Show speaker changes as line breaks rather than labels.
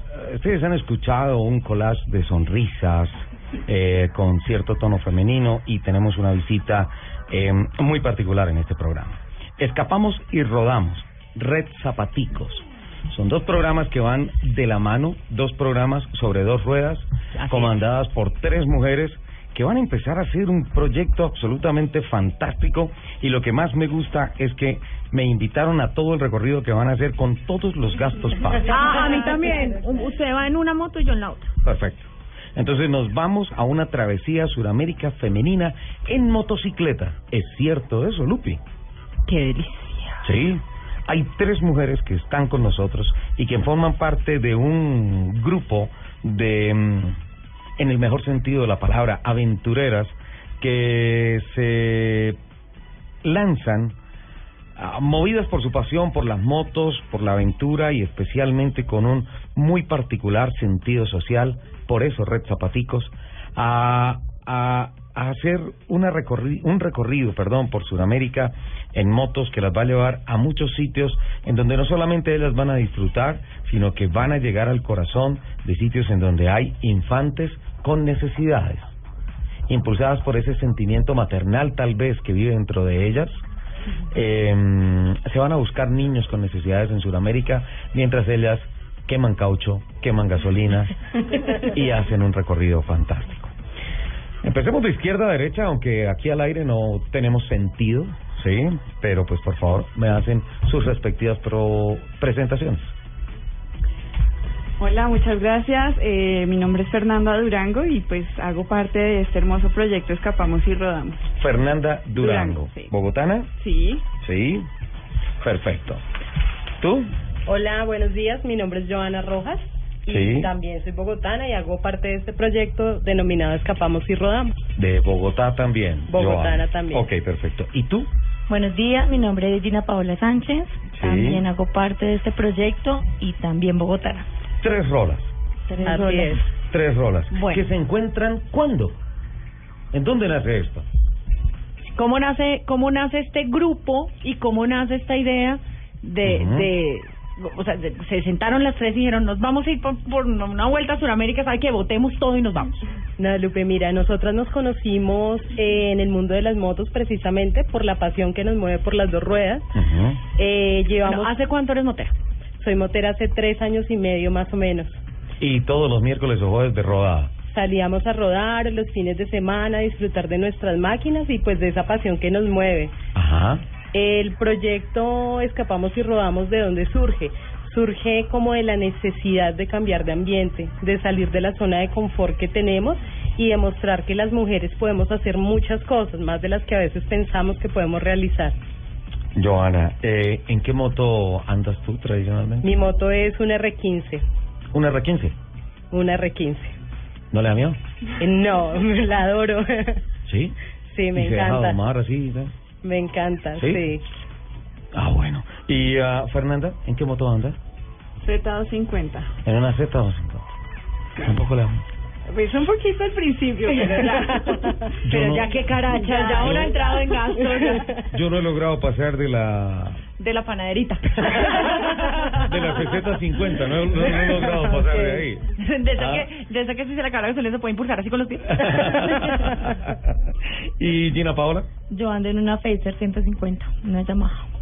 Ustedes han escuchado un collage de sonrisas eh, con cierto tono femenino y tenemos una visita eh, muy particular en este programa. Escapamos y rodamos, Red Zapaticos. Son dos programas que van de la mano, dos programas sobre dos ruedas, comandadas por tres mujeres que van a empezar a hacer un proyecto absolutamente fantástico y lo que más me gusta es que me invitaron a todo el recorrido que van a hacer con todos los gastos pagos.
Ah, a mí también. Un- Usted va en una moto y yo en la otra.
Perfecto. Entonces nos vamos a una travesía Suramérica femenina en motocicleta. ¿Es cierto eso, Lupi?
Qué delicia.
Sí. Hay tres mujeres que están con nosotros y que forman parte de un grupo de, mm, en el mejor sentido de la palabra, aventureras que se lanzan ah, movidas por su pasión, por las motos, por la aventura y especialmente con un muy particular sentido social, por eso Red Zapaticos, a, a- a hacer una recorri- un recorrido perdón, por Sudamérica en motos que las va a llevar a muchos sitios en donde no solamente ellas van a disfrutar, sino que van a llegar al corazón de sitios en donde hay infantes con necesidades impulsadas por ese sentimiento maternal tal vez que vive dentro de ellas, eh, se van a buscar niños con necesidades en Sudamérica, mientras ellas queman caucho, queman gasolina y hacen un recorrido fantástico. Empecemos de izquierda a derecha, aunque aquí al aire no tenemos sentido, ¿sí? Pero pues por favor me hacen sus respectivas pro- presentaciones.
Hola, muchas gracias. Eh, mi nombre es Fernanda Durango y pues hago parte de este hermoso proyecto Escapamos y Rodamos.
Fernanda Durango,
Durango, sí.
Bogotana,
Sí.
sí, perfecto. ¿Tú?
Hola, buenos días. Mi nombre es Joana Rojas y
Sí.
también soy bogotana y hago parte de este proyecto denominado Escapamos y Rodamos.
De Bogotá también.
Bogotana
Joana.
también.
Ok, perfecto. ¿Y tú?
Buenos días, mi nombre es Gina Paola Sánchez,
Sí.
también hago parte de este proyecto y también bogotana.
Tres rolas.
Tres
Así
rolas.
es.
Tres rolas.
Bueno.
¿Que se encuentran cuándo? ¿En dónde nace esto?
¿Cómo nace, cómo nace este grupo y cómo nace esta idea de,
Ujú.
de o sea, de- se sentaron las tres y dijeron, nos vamos a ir por, por una vuelta a Sudamérica, ¿sabe que Votemos todo y nos vamos.
Nada, Lupe, mira, nosotras nos conocimos eh, en el mundo de las motos precisamente por la pasión que nos mueve por las dos ruedas. Eh, llevamos,
Bueno, ¿Hace cuánto eres motera?
soy motera hace tres años y medio más o menos.
Y todos los miércoles o jueves de rodada.
Salíamos a rodar los fines de semana, a disfrutar de nuestras máquinas y pues de esa pasión que nos mueve.
Ajá.
El proyecto Escapamos y Rodamos, ¿de dónde surge? Surge como de la necesidad de cambiar de ambiente, de salir de la zona de confort que tenemos y demostrar que las mujeres podemos hacer muchas cosas, más de las que a veces pensamos que podemos realizar.
Joana, eh, ¿en qué moto andas tú tradicionalmente?
Mi moto es un R15,
Una R15.
un R15.
¿No le da miedo?
Eh, No, la adoro.
Sí.
Sí, me
¿Y se deja
encanta.
domar así? ¿no?
Me encanta,
¿Sí?
sí.
Ah, bueno. ¿Y ah, Fernanda, en qué moto andas?
Z250.
En una Z250. Tampoco le da miedo.
Pues un poquito al principio, pero ya.
Yo
pero
no-
ya qué caracha, ya,
Ya.
uno ha entrado en gastos. ya.
Yo no he logrado pasar de la
De la panaderita.
De la Z50, no, no, no he logrado pasar de ahí.
De esa
Ah.
que, de esa que si se le acaba la gasolina se puede impulsar así con los pies.
¿Y Gina Paola?
Yo ando en una Facer 150, una Yamaha.